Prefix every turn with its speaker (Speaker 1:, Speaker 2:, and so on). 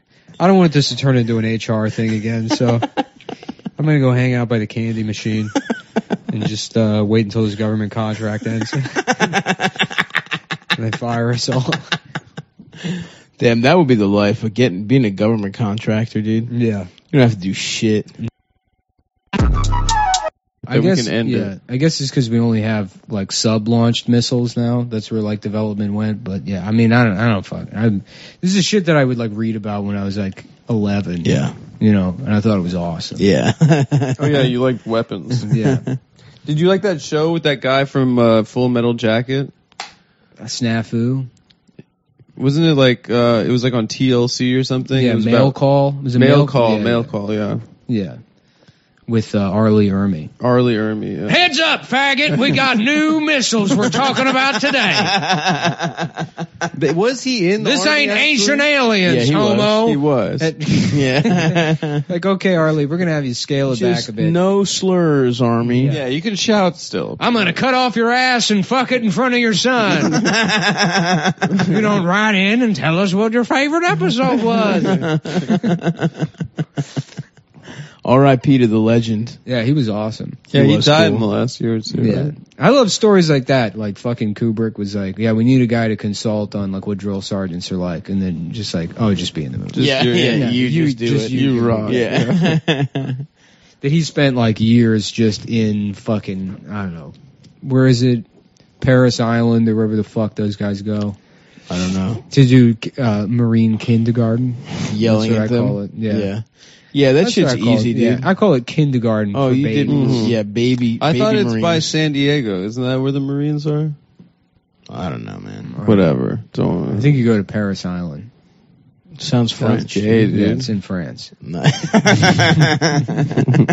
Speaker 1: I don't want this to turn into an HR thing again, so I'm gonna go hang out by the candy machine and just uh, wait until this government contract ends. and they fire us all.
Speaker 2: Damn, that would be the life of getting being a government contractor, dude.
Speaker 1: Yeah.
Speaker 2: You don't have to do shit.
Speaker 1: I
Speaker 2: That we
Speaker 1: guess
Speaker 2: can end
Speaker 1: yeah.
Speaker 2: it.
Speaker 1: I guess it's because we only have like sub-launched missiles now. That's where like development went. But yeah, I mean, I don't, I don't fuck. I'm, this is shit that I would like read about when I was like 11.
Speaker 2: Yeah.
Speaker 1: You know, and I thought it was awesome.
Speaker 2: Yeah.
Speaker 3: oh yeah, you like weapons.
Speaker 1: Yeah.
Speaker 3: Did you like that show with that guy from uh, Full Metal Jacket?
Speaker 1: A Snafu.
Speaker 3: Wasn't it like uh, it was like on TLC or something?
Speaker 1: Yeah,
Speaker 3: it was
Speaker 1: mail
Speaker 3: about-
Speaker 1: call. It was a
Speaker 3: mail,
Speaker 1: mail-
Speaker 3: call.
Speaker 1: yeah,
Speaker 3: mail
Speaker 1: yeah.
Speaker 3: call. Yeah.
Speaker 1: Yeah. With uh, R. Lee Ermey.
Speaker 3: Arlie Ermy. Yeah.
Speaker 4: Heads up, faggot. We got new missiles we're talking about today.
Speaker 3: But was he in?
Speaker 4: This
Speaker 3: army,
Speaker 4: ain't
Speaker 3: actually?
Speaker 4: ancient aliens,
Speaker 3: Yeah, he
Speaker 4: homo.
Speaker 3: Was. He was.
Speaker 2: yeah.
Speaker 1: like, okay, Arlie, we're gonna have you scale it back a bit.
Speaker 2: no slurs, Army.
Speaker 3: yeah, you can shout still.
Speaker 4: I'm gonna cut off your ass and fuck it in front of your son. you don't write in and tell us what your favorite episode was.
Speaker 2: R.I.P. to the legend.
Speaker 1: Yeah, he was awesome.
Speaker 3: Yeah, he
Speaker 2: was
Speaker 3: died
Speaker 2: cool.
Speaker 3: in the last year or two.
Speaker 1: Yeah.
Speaker 3: right?
Speaker 1: I love stories like that. Like fucking Kubrick was like, yeah, we need a guy to consult on like what drill sergeants are like, and then just like, oh, just be in the movie.
Speaker 3: Just
Speaker 2: yeah,
Speaker 3: do
Speaker 2: yeah,
Speaker 1: Yeah,
Speaker 2: you,
Speaker 1: you
Speaker 2: just do
Speaker 1: just-
Speaker 2: it.
Speaker 1: you
Speaker 3: You rock.
Speaker 2: yeah.
Speaker 1: that he spent like years just in fucking I don't know, where is it, Parris Island or wherever the fuck those guys go
Speaker 2: I don't know.
Speaker 1: to do uh, marine kindergarten.
Speaker 2: Yelling
Speaker 1: That's
Speaker 2: at
Speaker 1: what I
Speaker 2: them.
Speaker 1: call it. Yeah,
Speaker 2: yeah. Yeah, that
Speaker 1: That's
Speaker 2: shit's
Speaker 1: what I call
Speaker 2: easy,
Speaker 1: it.
Speaker 2: dude.
Speaker 1: Yeah, I call it kindergarten.
Speaker 2: oh,
Speaker 1: for
Speaker 2: you
Speaker 1: babies.
Speaker 2: did.
Speaker 3: Mhm.
Speaker 2: Yeah, baby.
Speaker 3: I
Speaker 2: baby
Speaker 3: thought it's
Speaker 2: Marines.
Speaker 3: by San Diego. Isn't that where the Marines are?
Speaker 2: I don't know, man.
Speaker 3: Whatever. Don't.
Speaker 1: I think you go to Parris Island.
Speaker 2: Sounds French.
Speaker 3: gay, dude.
Speaker 1: Yeah, it's in France. I